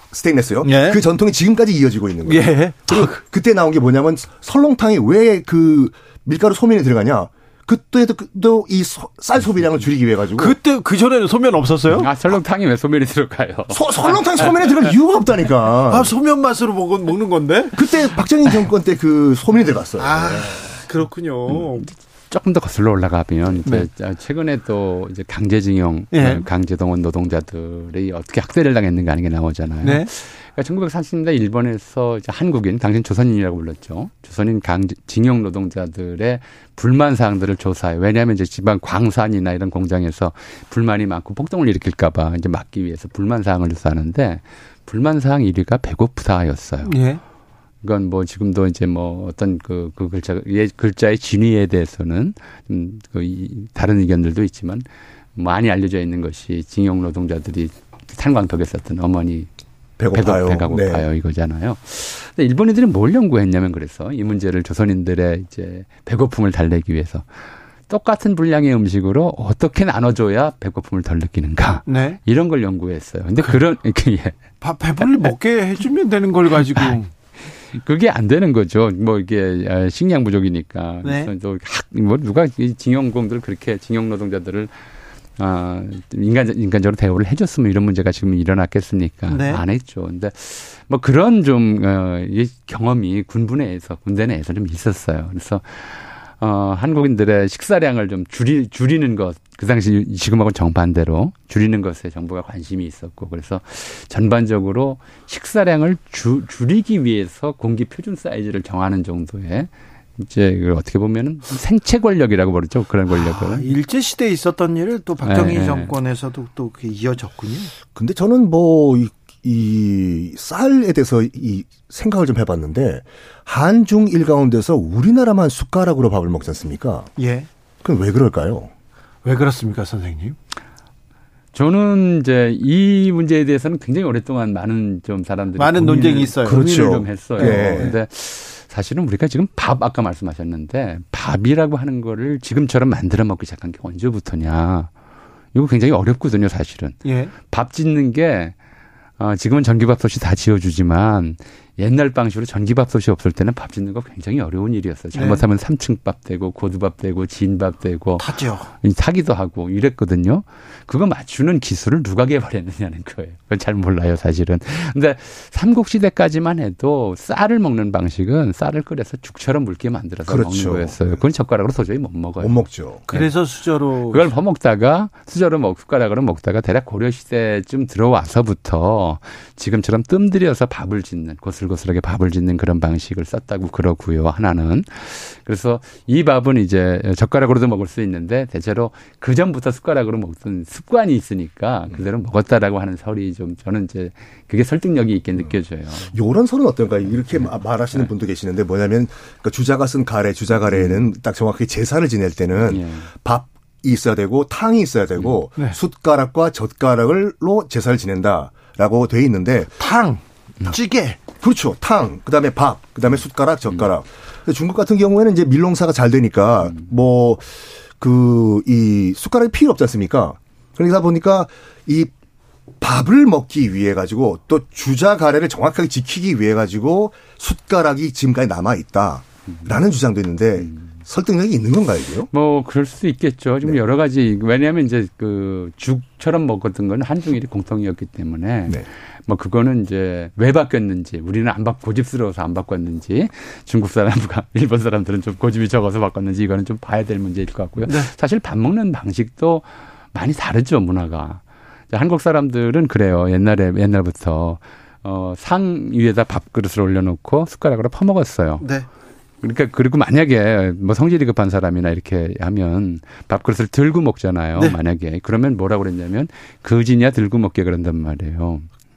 스테인레스요. 예. 그 전통이 지금까지 이어지고 있는 거예요. 예. 그리고 아. 그때 나온 게 뭐냐면 설렁탕이 왜그 밀가루 소면이 들어가냐? 그때도 이 쌀 소비량을 줄이기 위해 가지고. 그때 그 전에는 소면 없었어요? 아 설렁탕이 왜 소면이 들어가요? 소, 설렁탕 소면에 들어갈 이유가 없다니까. 아 소면 맛으로 먹은 먹는 건데? 그때 박정희 정권 때 그 소면이 들어갔어요. 아 그렇군요. 음. 조금 더 거슬러 올라가면 이제 네. 최근에 또 이제 강제징용, 네. 강제동원 노동자들이 어떻게 학대를 당했는가 하는 게 나오잖아요. 네. 그러니까 1930년대 일본에서 이제 한국인, 당신 조선인이라고 불렀죠. 조선인 강제, 징용 노동자들의 불만 사항들을 조사해. 왜냐하면 이제 지방 광산이나 이런 공장에서 불만이 많고 폭동을 일으킬까봐 이제 막기 위해서 불만 사항을 조사하는데 불만 사항 1위가 배고프다였어요. 예. 이건 뭐 지금도 이제 뭐 어떤 그, 그 글자, 예, 글자의 진위에 대해서는 음, 그 이, 다른 의견들도 있지만 많이 알려져 있는 것이 징용 노동자들이 탄광덕에 썼던 어머니 배고파요. 배가, 배가 고파요 네. 이거잖아요. 근데 일본인들이 뭘 연구했냐면 그래서 이 문제를 조선인들의 이제 배고픔을 달래기 위해서 똑같은 분량의 음식으로 어떻게 나눠줘야 배고픔을 덜 느끼는가. 네. 이런 걸 연구했어요. 근데 그, 런 예. 밥 배불리 먹게 해주면 되는 걸 가지고. 그게 안 되는 거죠. 뭐 이게 아, 식량 부족이니까. 네. 그래서 또뭐 누가 징용공들을 그렇게 징용 노동자들을 아, 인간, 인간적으로 대우를 해줬으면 이런 문제가 지금 일어났겠습니까? 네. 안 했죠. 근데 뭐 그런 좀, 어, 이 경험이 군부 내에서, 군대 내에서 좀 있었어요. 그래서 어, 한국인들의 식사량을 좀 줄이, 줄이는 것, 그 당시 지금하고는 정반대로 줄이는 것에 정부가 관심이 있었고, 그래서 전반적으로 식사량을 주, 줄이기 위해서 공기 표준 사이즈를 정하는 정도의 이제 어떻게 보면은 생체 권력이라고 부르죠 그런 권력을 아, 일제 시대에 있었던 일을 또 박정희 네. 정권에서도 또 이어졌군요. 근데 저는 뭐이 이 쌀에 대해서 이 생각을 좀 해봤는데 한중 일 가운데서 우리나라만 숟가락으로 밥을 먹지 않습니까? 예. 그럼 왜 그럴까요? 왜 그렇습니까, 선생님? 저는 이제 이 문제에 대해서는 굉장히 오랫동안 많은 좀 사람들이 많은 논쟁이 있어요. 그렇죠. 좀 했어요. 예. 근데 사실은 우리가 지금 밥 아까 말씀하셨는데 밥이라고 하는 거를 지금처럼 만들어 먹기 시작한 게 언제부터냐? 이거 굉장히 어렵거든요, 사실은. 예. 밥 짓는 게 어, 지금은 전기밥솥이 다 지어주지만 옛날 방식으로 전기밥솥이 없을 때는 밥 짓는 거 굉장히 어려운 일이었어요. 잘못하면 네. 삼층밥 되고 고두밥 되고 진밥 되고 타죠. 타기도 하고 이랬거든요. 그거 맞추는 기술을 누가 개발했느냐는 거예요. 그걸 잘 몰라요, 사실은. 근데 삼국 시대까지만 해도 쌀을 먹는 방식은 쌀을 끓여서 죽처럼 묽게 만들어서 그렇죠. 먹는 거였어요. 그건 젓가락으로 도저히 못 먹어요. 못 먹죠. 그래서 수저로 그걸 퍼먹다가 수저로 먹 숟가락으로 먹다가 대략 고려 시대쯤 들어와서부터 지금처럼 뜸들여서 밥을 짓는 고슬고슬하게 밥을 짓는 그런 방식을 썼다고 그러고요. 하나는 그래서 이 밥은 이제 젓가락으로도 먹을 수 있는데 대체로 그 전부터 숟가락으로 먹던 습관이 있으니까 그대로 먹었다라고 하는 설이 좀 저는 이제 그게 설득력이 있게 느껴져요. 요런 설은 어떤가요? 이렇게 말하시는 네. 분도 계시는데 뭐냐면 그러니까 주자가 쓴 가래, 주자 가래에는 음. 딱 정확히 제사를 지낼 때는 예. 밥 있어야 되고 탕이 있어야 되고 음. 네. 숟가락과 젓가락을로 제사를 지낸다라고 돼 있는데 탕, 찌개, 그렇죠. 탕, 그다음에 밥, 그다음에 숟가락, 젓가락. 음. 중국 같은 경우에는 이제 밀농사가 잘 되니까 음. 뭐그 이 숟가락이 필요 없지 않습니까? 그러다 보니까 이 밥을 먹기 위해 가지고 또 주자 가래를 정확하게 지키기 위해 가지고 숟가락이 지금까지 남아 있다라는 음. 주장도 있는데 음. 설득력이 있는 건가요, 이게요? 뭐 그럴 수도 있겠죠. 지금 네. 여러 가지 왜냐하면 이제 그 죽처럼 먹었던 건 한중일이 공통이었기 때문에 네. 뭐 그거는 이제 왜 바뀌었는지 우리는 안 바, 고집스러워서 안 바꿨는지 중국 사람과 일본 사람들은 좀 고집이 적어서 바꿨는지 이거는 좀 봐야 될 문제일 것 같고요. 네. 사실 밥 먹는 방식도 많이 다르죠 문화가. 한국 사람들은 그래요. 옛날에 옛날부터 어, 상 위에다 밥그릇을 올려놓고 숟가락으로 퍼먹었어요. 네. 그러니까 그리고 만약에 뭐 성질이 급한 사람이나 이렇게 하면 밥그릇을 들고 먹잖아요. 네. 만약에 그러면 뭐라고 그랬냐면 거지냐 들고 먹게 그런단 말이에요.